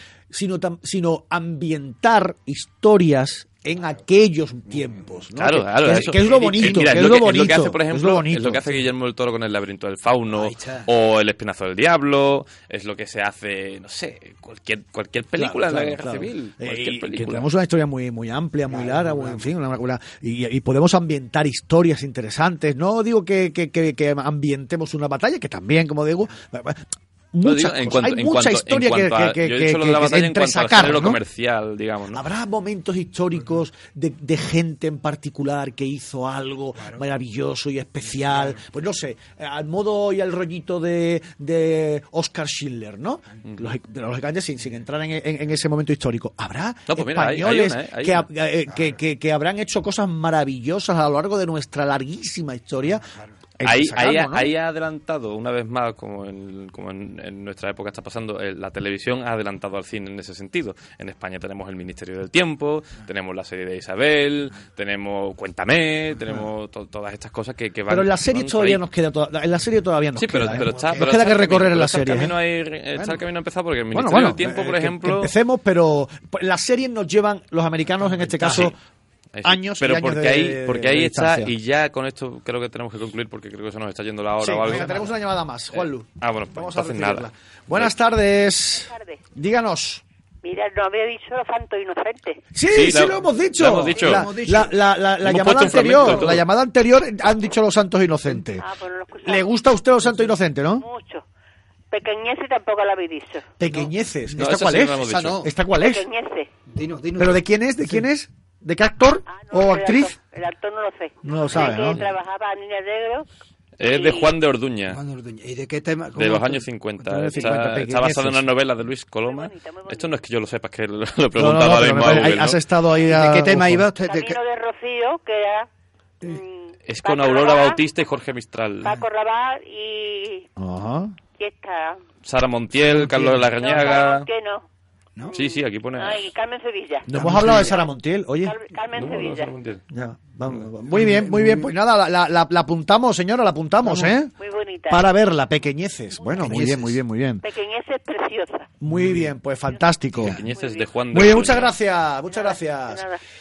sino, tam- sino ambientar historias en aquellos tiempos. ¿no? Claro, que, claro, que es- eso. que es lo Y- y bonito, mira, que es lo que- bonito. que hace, por es lo ejemplo, bonito. es lo que hace Guillermo del Toro con el laberinto del fauno Ahí está. o el espinazo del diablo, es lo que se hace, no sé, cualquier cualquier película Claro, de la guerra claro, civil, claro. Eh, cualquier y- que película. tenemos una historia muy, muy amplia, muy larga, muy- en fin, una, una- y, y podemos ambientar historias interesantes. No digo que, que- que- que ambientemos una batalla, que también, como digo, Lo muchas digo, cosas. en cuanto, hay en mucha cuanto- en historia que, cuanto a- que- yo he que- dicho lo de que- la que batalla en cuanto al entresacar, género ¿no? comercial, digamos, ¿no? Habrá momentos históricos de, de gente en particular que hizo algo maravilloso y especial. Pues no sé, eh, al modo y al rollito de, de Oscar Schindler, ¿no? Lógic- pero Lógicamente sin, sin entrar en, en- en ese momento histórico. Habrá No, pues mira, hay- hay españoles una, ¿eh? Hay que, una. hab- eh, que- que- que habrán hecho cosas maravillosas a lo largo de nuestra larguísima historia. En Ahí, sacarlo, ahí- ¿no? ahí ha adelantado, una vez más, como, en, como en, en nuestra época está pasando, eh, la televisión ha adelantado al cine en ese sentido. En España tenemos El Ministerio del Tiempo, tenemos la serie de Isabel, tenemos Cuéntame, tenemos to- todas estas cosas que, que van. Pero en la van serie por todavía ahí. nos queda toda- en la serie todavía nos Sí, pero, queda, ¿eh? pero está. nos pero queda está que el recorrer camino, en la pero está serie. El ¿eh? camino, ahí, eh, está el camino empezado porque el Bueno, Ministerio bueno, del Tiempo, eh, por que- que ejemplo. empecemos, pero pues, las series nos llevan, los americanos en este caso, Ahí Ah, sí. años y Pero años porque de- ahí, porque ahí de está, distancia. y ya con esto creo que tenemos que concluir porque creo que se nos está yendo la hora Sí, o algo. venga, tenemos una llamada más, Juanlu. ah, bueno, pues Vamos a entonces recibirla. nada. Buenas tardes. tardes. Díganos. Mira, no había dicho e los santos inocentes. Sí, sí, Sí, la- lo hemos dicho. lo hemos dicho. La, Lo hemos la- la- la- la Hemos llamada puesto un fragmento anterior, de todo. la llamada anterior han dicho los santos inocentes. Ah, pues no lo escuchaba. ¿Le gusta a usted los santos inocentes, e no? Mucho. Pequeñece tampoco la habéis dicho. Pequeñeces. No, ¿Esta esa cuál sí no es? la hemos Esa dicho. no. ¿Esta cuál es? Pequeñece. Dinos, dinos. ¿Pero de quién es? ¿De quién es? ¿De qué actor Ah, no, o el actriz? actor- El actor no lo sé. No lo sabe, Sé que ¿no? trabajaba a Niña Negro. Es de y- Juan de Orduña, Juan Orduña, ¿Y de qué tema? de los ¿Cómo? años 50. Años Está, 50, está pequeñeces. basado en una novela de Luis Coloma. Muy bonita, muy bonita. Esto no es que yo lo sepa, es que lo he No, no, no, preguntado ahora pero me mismo a parece- Google, has ¿no? estado ahí ¿De a- qué tema ojo. iba usted? ¿De qué- Camino de Rocío, que era... mm, Es con Paco Aurora Rabá, Bautista y Jorge Mistral. Paco Rabá y... Ajá. y esta... Sara Montiel, Carlos de la no, Reñaga. ¿Por qué no? Sí, sí, aquí pone. Ay, Carmen Sevilla. No hemos hablado de Sara Montiel, oye. Car- Carmen No, no, Sevilla. Sara Montiel. Ya, vamos, vamos. Muy bien, muy bien. Pues nada, la, la- la- la apuntamos, señora, la apuntamos, ¿eh? Muy bonita. Para verla, pequeñeces. Bueno, muy bien, muy bien, muy bien. Pequeñeces preciosa. Muy bien, pues fantástico. Pequeñeces de Juan de Muy bien, Orduña. muchas gracias, muchas de gracias. nada.